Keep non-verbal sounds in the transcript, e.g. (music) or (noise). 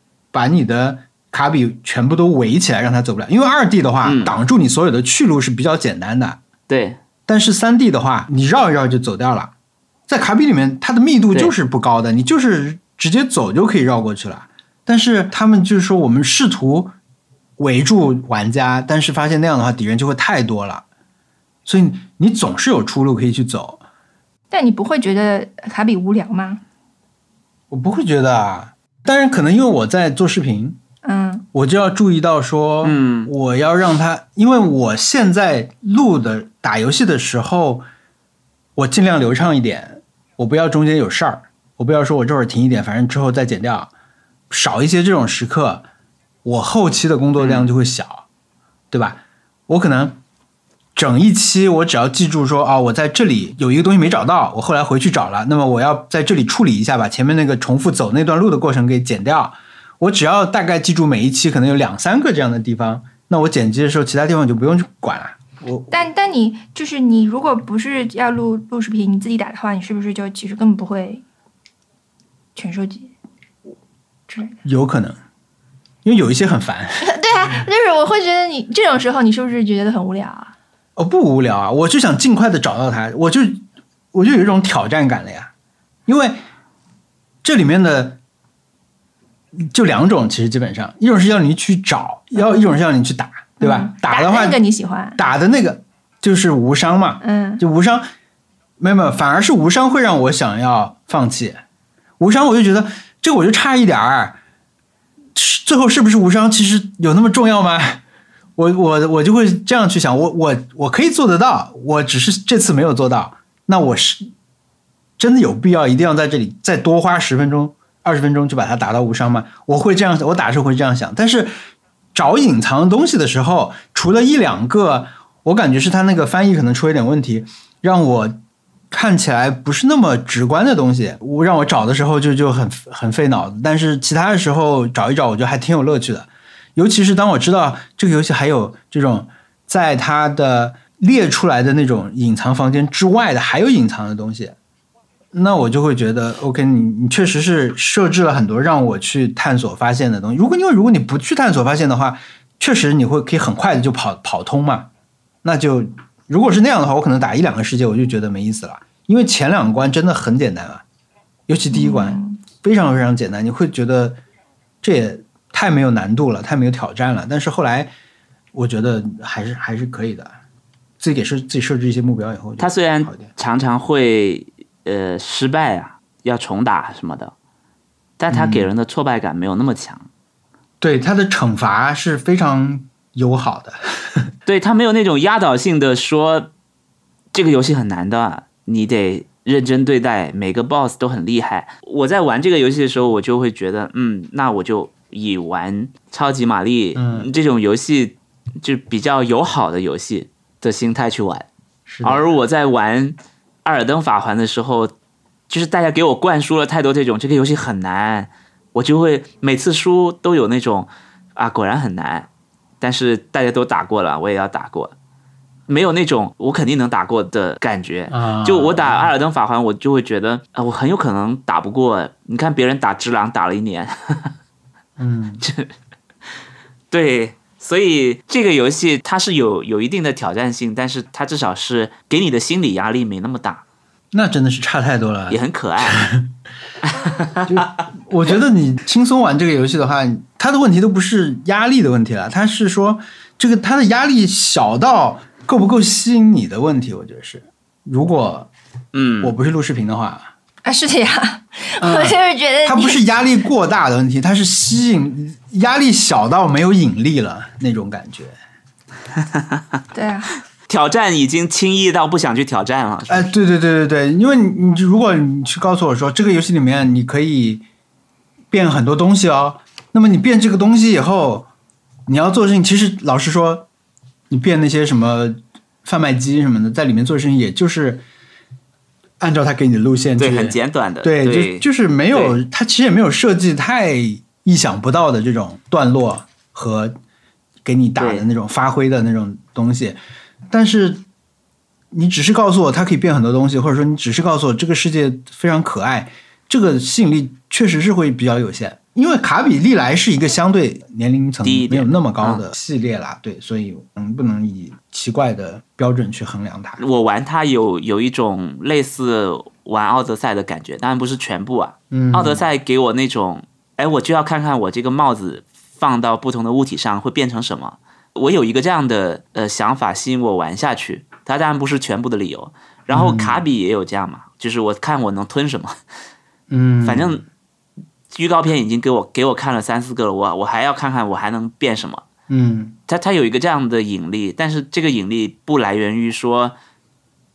把你的卡比全部都围起来，让他走不了。因为二 D 的话，嗯挡住你所有的去路是比较简单的，对，但是三 D 的话，你绕一绕就走掉了。在卡比里面，它的密度对就是不高的，你就是直接走就可以绕过去了。但是他们就是说，我们试图围住玩家，但是发现那样的话，敌人就会太多了，所以你总是有出路可以去走。但你不会觉得卡比无聊吗？我不会觉得啊，但是可能因为我在做视频，嗯我就要注意到说，嗯我要让他，因为我现在录的打游戏的时候，我尽量流畅一点，我不要中间有事儿，我不要说我这会儿停一点，反正之后再剪掉，少一些这种时刻，我后期的工作量就会小，对吧？我可能整一期我只要记住说啊、我在这里有一个东西没找到，我后来回去找了，那么我要在这里处理一下，把前面那个重复走那段路的过程给剪掉。我只要大概记住每一期可能有两三个这样的地方，那我剪辑的时候其他地方就不用去管了。我，但但你就是你，如果不是要录录视频，你自己打的话，你是不是就其实根本不会全收集之类的？有可能，因为有一些很烦。 (laughs) 对啊，就是我会觉得你这种时候，你是不是觉得很无聊啊？哦，不无聊啊，我就想尽快的找到它，我就我就有一种挑战感了呀。因为这里面的就两种，其实基本上一种是要你去找，要一种是要你去打，对吧？嗯打的话，那个你喜欢？打的那个就是无伤嘛，嗯，就无伤，没有没有，反而是无伤会让我想要放弃。无伤我就觉得这个我就差一点儿，是最后是不是无伤其实有那么重要吗？ (laughs) 我我我就会这样去想，我我我可以做得到，我只是这次没有做到，那我是真的有必要一定要在这里再多花十分钟、二十分钟就把它打到无伤吗？我会这样，我打的时候会这样想，但是找隐藏东西的时候，除了一两个，我感觉是他那个翻译可能出了一点问题，让我看起来不是那么直观的东西，我让我找的时候就就很很费脑子，但是其他的时候找一找，我觉得还挺有乐趣的。尤其是当我知道这个游戏还有这种在它的列出来的那种隐藏房间之外的还有隐藏的东西，那我就会觉得 OK，你你确实是设置了很多让我去探索发现的东西。如果因为如果你不去探索发现的话，确实你会可以很快的就跑跑通嘛。那就如果是那样的话，我可能打一两个世界我就觉得没意思了，因为前两关真的很简单啊，尤其第一关。嗯非常非常简单，你会觉得这也太没有难度了，太没有挑战了。但是后来我觉得还是还是可以的，自己给设自己设置一些目标以后，他虽然好一点。常常会呃失败啊，要重打什么的，但他嗯给人的挫败感没有那么强，对他的惩罚是非常友好的，对他没有那种压倒性的说这个游戏很难的，你得认真对待，每个 BOSS 都很厉害。我在玩这个游戏的时候，我就会觉得，嗯，那我就以玩超级玛丽、嗯这种游戏就比较友好的游戏的心态去玩。是的而我在玩《艾尔登法环》的时候，就是大家给我灌输了太多这种这个游戏很难，我就会每次输都有那种啊果然很难，但是大家都打过了，我也要打过，没有那种我肯定能打过的感觉。啊，就我打《艾尔登法环》，我就会觉得啊，我很有可能打不过。你看别人打《只狼》打了一年， (laughs) 嗯，对，所以这个游戏它是有有一定的挑战性，但是它至少是给你的心理压力没那么大，那真的是差太多了也。很可爱。 (laughs) 我觉得你轻松玩这个游戏的话，它的问题都不是压力的问题了，它是说这个它的压力小到够不够吸引你的问题。我觉得是，如果嗯，我不是录视频的话，啊，是这样， (laughs) 我就是觉得它你嗯不是压力过大的问题，它是吸引压力小到没有引力了那种感觉。对啊，挑战已经轻易到不想去挑战啊了。是吧哎，对对对对对，因为你你如果你去告诉我说这个游戏里面你可以变很多东西哦，那么你变这个东西以后，你要做的事情，其实老实说，你变那些什么贩卖机什么的，在里面做的事情，也就是按照他给你的路线去对，很简短的。对，对，就就是没有，它其实也没有设计太意想不到的这种段落和给你打的对那种发挥的那种东西，但是你只是告诉我它可以变很多东西，或者说你只是告诉我这个世界非常可爱，这个吸引力确实是会比较有限。因为卡比历来是一个相对年龄层低一没点啊有那么高的系列啦，对，所以嗯，不能以奇怪的标准去衡量它。我玩它有有一种类似玩奥德赛的感觉，当然不是全部啊。嗯，奥德赛给我那种，哎，我就要看看我这个帽子放到不同的物体上会变成什么。我有一个这样的呃想法吸引我玩下去，它当然不是全部的理由。然后卡比也有这样嘛，就是我看我能吞什么，嗯，反正预告片已经给我给我看了三四个了，我我还要看看我还能变什么。嗯它它有一个这样的引力，但是这个引力不来源于说